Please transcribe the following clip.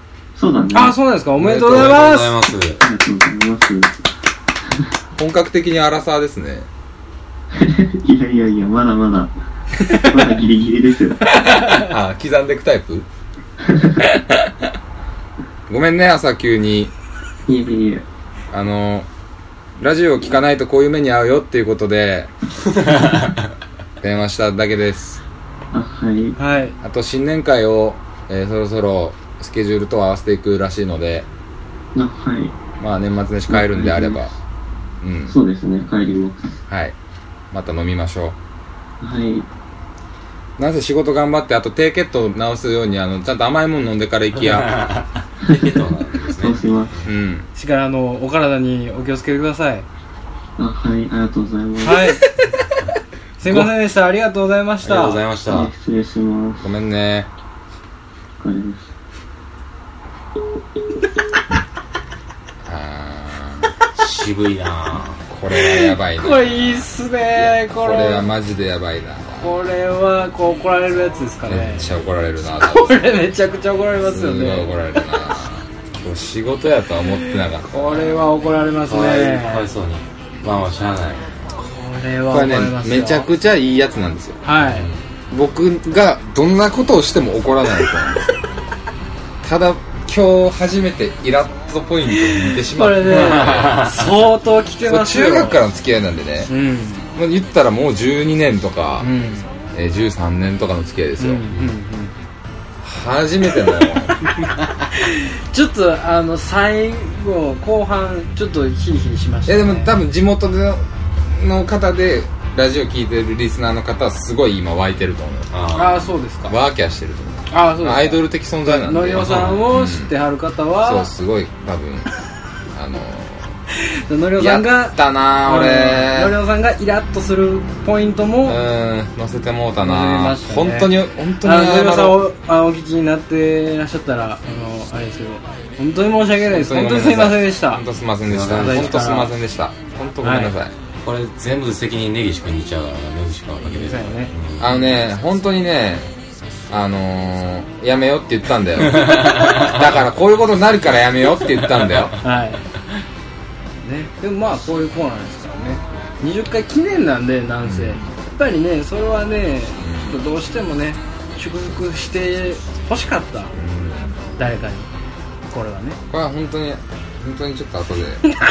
そうだね。あそうなんですかおめでとうございまおすめでとうございありがとうございます。本格的にアラサーですねいやいやいや、まだまだ、まだギリギリですよ。 あ刻んでいくタイプ ごめんね朝急にいえいえ。あのラジオを聞かないとこういう目に遭うよっていうこと で電話しただけですあ、はい。はいあと新年会を、えーそろそろスケジュールと合わせていくらしいのであ、はい。まあ年末年始帰るんであればうんそうですね、帰ります。はいまた飲みましょはい。うなぜ仕事頑張ってあと低血糖直すようにあのちゃんと甘いもの飲んでから行きやますテケットなんですそねうします。うんしっかりあのお体にお気をつけてくださいあ、はい。ありがとうございます。はいすいませんでしたありがとうございまあしりがとうございたましはたい失礼します。ごめんねお疲れです。あ渋いなぁーこれはやばいなこれいいっすねここれれはマジでやばいなこれはこう怒られるやつですかめねっちゃ怒られるなこれめちゃくちゃ怒られますすよごい怒ねられるな今日仕事やとは思ってなかったこれは怒られますかわいいかわいねそうにまあまあしゃあないこれは怒こられねれますよめちゃくちゃいいやつなんですよはい僕がどんなことをしても怒らない子なん ですよただ今日初めてイラッとポイントを見てしまこっれたね相当来てそうますよ中学からの付き合いなんでね、うんもう言ったらもう12年とか、うんえー13年とかの付き合いですうんうよ、んうん初めてのちょっとあの最後後半ちょっとヒリヒリしました、えね、でも多分地元のの方でラジオ聞いてるリスナーの方はすごい今湧いてると思うあああそうですかワーキャーしてると思うああそうですかアイドル的存在なんでのりおさんを知ってはる方 そうは、すごい多分あののりおさやんがったなぁうんの俺りおさんがイラッとするポイントも、うん乗せてもうた乗なせましたね本当に本当あにの、謝皆さんろうおあお聞きになっていらっしゃったら、あの、あれですけど、本当に申し訳ないです。本当にすいませんでした本。当すいませんでしたすいません本でした当すいませんでした本当ごめんなさい、これ全部責任根岸君に言っちゃうからな根岸君は負けてるからそうやねうんあのね本当にねあのー、やめようって言ったんだ よだからこういうことになるからやめようって言ったんだよはい。ね、でもまあ、こういうコーナーですからね。20回記念なんで、なんせ。やっぱりね、それはね、ちょっとどうしてもね、祝福して欲しかった。誰かに。これはね。これは本当に本当にちょっと後 で